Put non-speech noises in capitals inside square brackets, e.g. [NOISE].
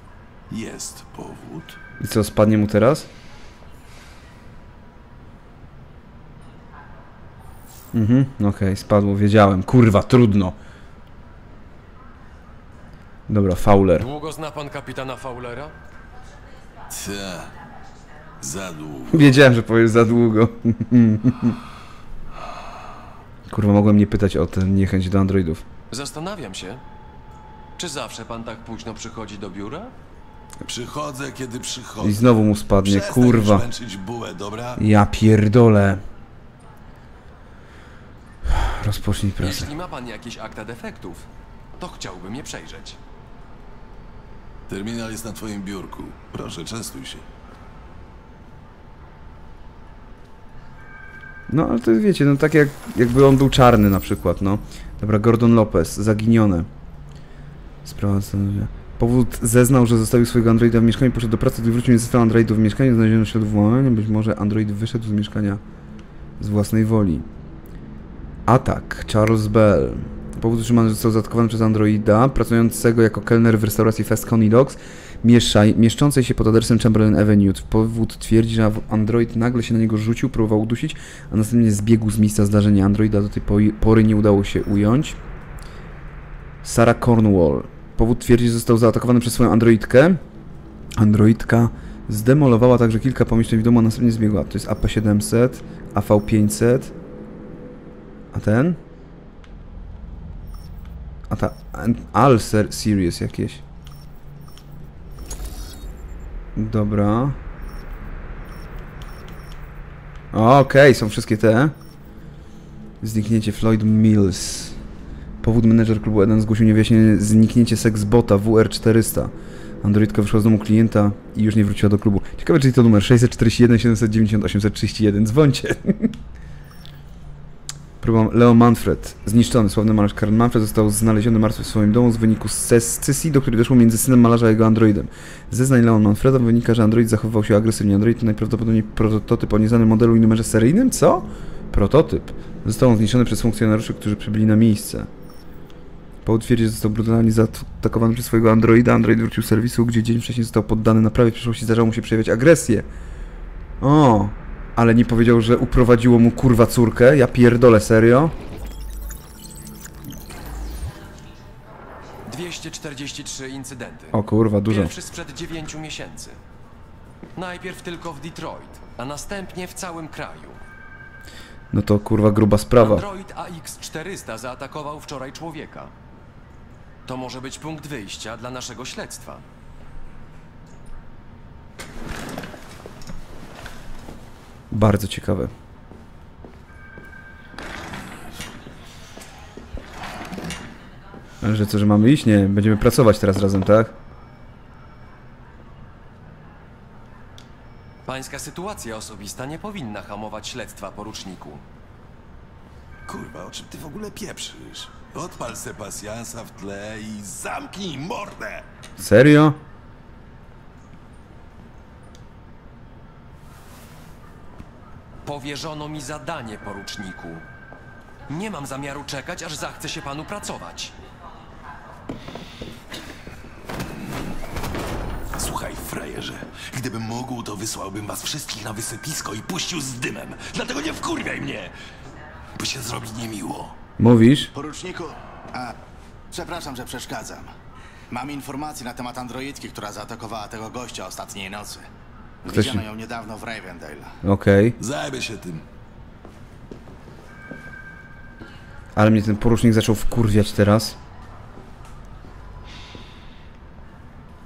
Jest powód. I co, spadnie mu teraz? Mhm, okej, spadło, wiedziałem. Kurwa, trudno. Dobra, Fowler. Długo zna pan kapitana Fowlera? Te. Za długo. [LAUGHS] Wiedziałem, że powiesz za długo. Kurwa, mogłem nie pytać o tę niechęć do androidów. Zastanawiam się, czy zawsze pan tak późno przychodzi do biura? Przychodzę, kiedy przychodzę. I znowu mu spadnie, Przestań kurwa. męczyć bułę, dobra? Ja pierdolę. Rozpocznij pracę. Jeśli ma pan jakieś akta defektów, to chciałbym je przejrzeć. Terminal jest na twoim biurku. Proszę, częstuj się. No, ale to wiecie, no tak jak, jakby on był czarny na przykład, no. Dobra, Gordon Lopez, zaginione. Sprawa stanowienia. Powód zeznał, że zostawił swojego androida w mieszkaniu, poszedł do pracy, gdy wrócił, nie został androidów w mieszkaniu, znaleziono śladów włamania, być może android wyszedł z mieszkania z własnej woli. Atak, Charles Bell. Powód utrzymany, został zaatakowany przez androida, pracującego jako kelner w restauracji Fast Coney Dogs, mieszczaj, mieszczącej się pod adresem Chamberlain Avenue. Powód twierdzi, że android nagle się na niego rzucił, próbował udusić, a następnie zbiegł z miejsca zdarzenia. Androida do tej pory nie udało się ująć. Sarah Cornwall. Powód twierdzi, że został zaatakowany przez swoją androidkę. Androidka zdemolowała także kilka pomieszczeń w domu, a następnie zbiegła. To jest AP700, AV500. A ten? A ta ser- Series jakieś. Dobra. Okej, są wszystkie te. Zniknięcie Floyd Mills. Powód menedżer klubu 1 zgłosił niewyjaśnienie zniknięcie sexbota WR400. Androidka wyszła z domu klienta i już nie wróciła do klubu. Ciekawe, czy to numer 641 790 831. Dzwońcie. [LAUGHS] Próbą Leo Manfred, zniszczony, sławny malarz Karl Manfred został znaleziony martwy w swoim domu z wyniku scysji, do której doszło między synem malarza a jego androidem. Zeznań Leon Manfreda wynika, że android zachowywał się agresywnie. Android to najprawdopodobniej prototyp o nieznanym modelu i numerze seryjnym? Co? Prototyp. Został on zniszczony przez funkcjonariuszy, którzy przybyli na miejsce. Powód twierdzi, że został brutalnie zaatakowany przez swojego androida. Android wrócił z serwisu, gdzie dzień wcześniej został poddany naprawie. W przyszłości zdarzało mu się przejawiać agresję. O, ale nie powiedział, że uprowadziło mu kurwa córkę. Ja pierdolę, serio. 243 incydenty. O kurwa, dużo. Pierwszy sprzed 9 miesięcy. Najpierw tylko w Detroit, a następnie w całym kraju. No to kurwa gruba sprawa. Android AX400 zaatakował wczoraj człowieka. To może być punkt wyjścia dla naszego śledztwa. Bardzo ciekawe. Ale że co, że mamy iść? Nie, będziemy pracować teraz razem, tak? Pańska sytuacja osobista nie powinna hamować śledztwa, poruczniku. Kurwa, o czym ty w ogóle pieprzysz? Odpal se pasjansa w tle i zamknij mordę! Serio? Powierzono mi zadanie, poruczniku. Nie mam zamiaru czekać, aż zachce się panu pracować. Słuchaj, frajerze, gdybym mógł, to wysłałbym was wszystkich na wysypisko i puścił z dymem. Dlatego nie wkurwiaj mnie, by się zrobi niemiło. Mówisz? Poruczniku, a, przepraszam, że przeszkadzam. Mam informacje na temat androidki, która zaatakowała tego gościa ostatniej nocy. Ktoś- Widziano ją niedawno w Ravendale. Okej. Zajmę się tym. Ale mnie ten porucznik zaczął wkurwiać teraz.